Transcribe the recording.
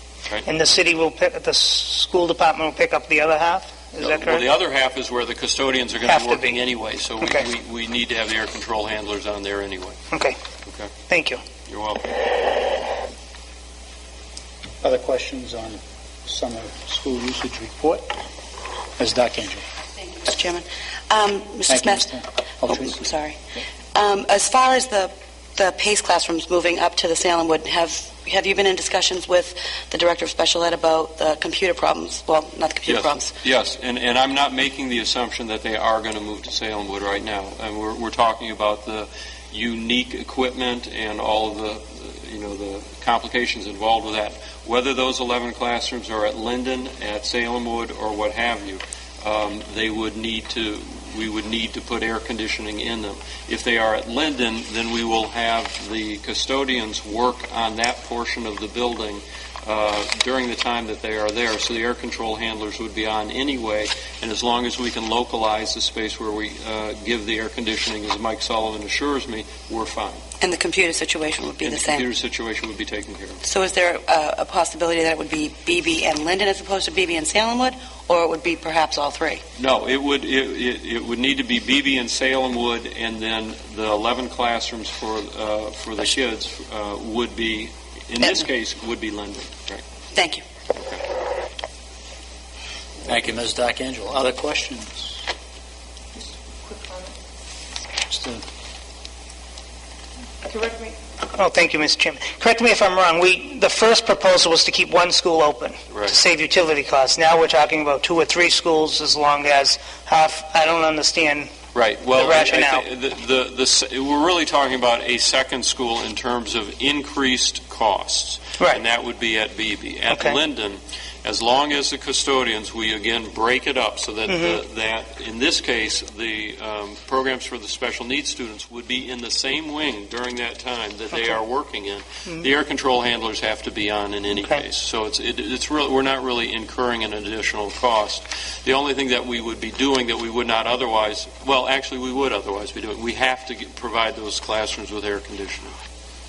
and the city will pick, the s- school department will pick up the other half? Is that Uh, Well, the correct? other half is where the custodians are going Have to to be working anyway, so we, Okay. we, we need to have the air control handlers on there anyway. Okay, Okay, thank you. you're welcome. Other questions on summer school usage report? Ms. Dockenger. Thank you, Mr. Chairman. Um, Mr. Thank you, Smith? Mr. Oh, Altrese. I'm sorry. Um, As far as the the PACE classrooms moving up to the Salem Wood, have have you been in discussions with the Director of Special Ed about the computer problems? Well, not the computer Yes. problems. Yes, and, and I'm not making the assumption that they are going to move to Salem Wood right now. And we're, we're talking about the unique equipment and all of the, you know, the complications involved with that. Whether those 11 classrooms are at Linden, at Salem Wood, or what have you, um, they would need to, we would need to put air conditioning in them. If they are at Linden, then we will have the custodians work on that portion of the building uh, during the time that they are there, so the air control handlers would be on anyway, and as long as we can localize the space where we uh, give the air conditioning, as Mike Sullivan assures me, we're fine. And the computer situation would be And the the same. computer situation would be taken care of. So is there uh, a possibility that it would be BB and Linden as opposed to BB and Salem Wood, or it would be perhaps all three? No, it would, it- it it would need to be BB and Salem would, and then the 11 classrooms for, uh, for the kids uh, would be, in this case, would be Linden. Right. Thank you. Thank you, Ms. Dockenger. Other questions? Quick comment. Mr. Correct me, Oh, thank you, Mr. Chairman. Correct me if I'm wrong, we, the first proposal was to keep one school open to Right. save utility costs. Now we're talking about two or three schools as long as half, I don't understand, Right, well, The I- I thi- rationale. the, the, the, s- we're really talking about a second school in terms of increased costs. Right. And that would be at Beebe. At Okay. Linden, as long as the custodians, we again break it up so that, Mm-hmm. the- that, in this case, the um, programs for the special needs students would be in the same wing during that time that they Okay. Mm-hmm. are working in. The air control handlers have to be on in any Okay. case. So it's, it- it's really, we're not really incurring an additional cost. The only thing that we would be doing that we would not otherwise, well, actually, we would otherwise be doing, we have to get- provide those classrooms with air conditioning,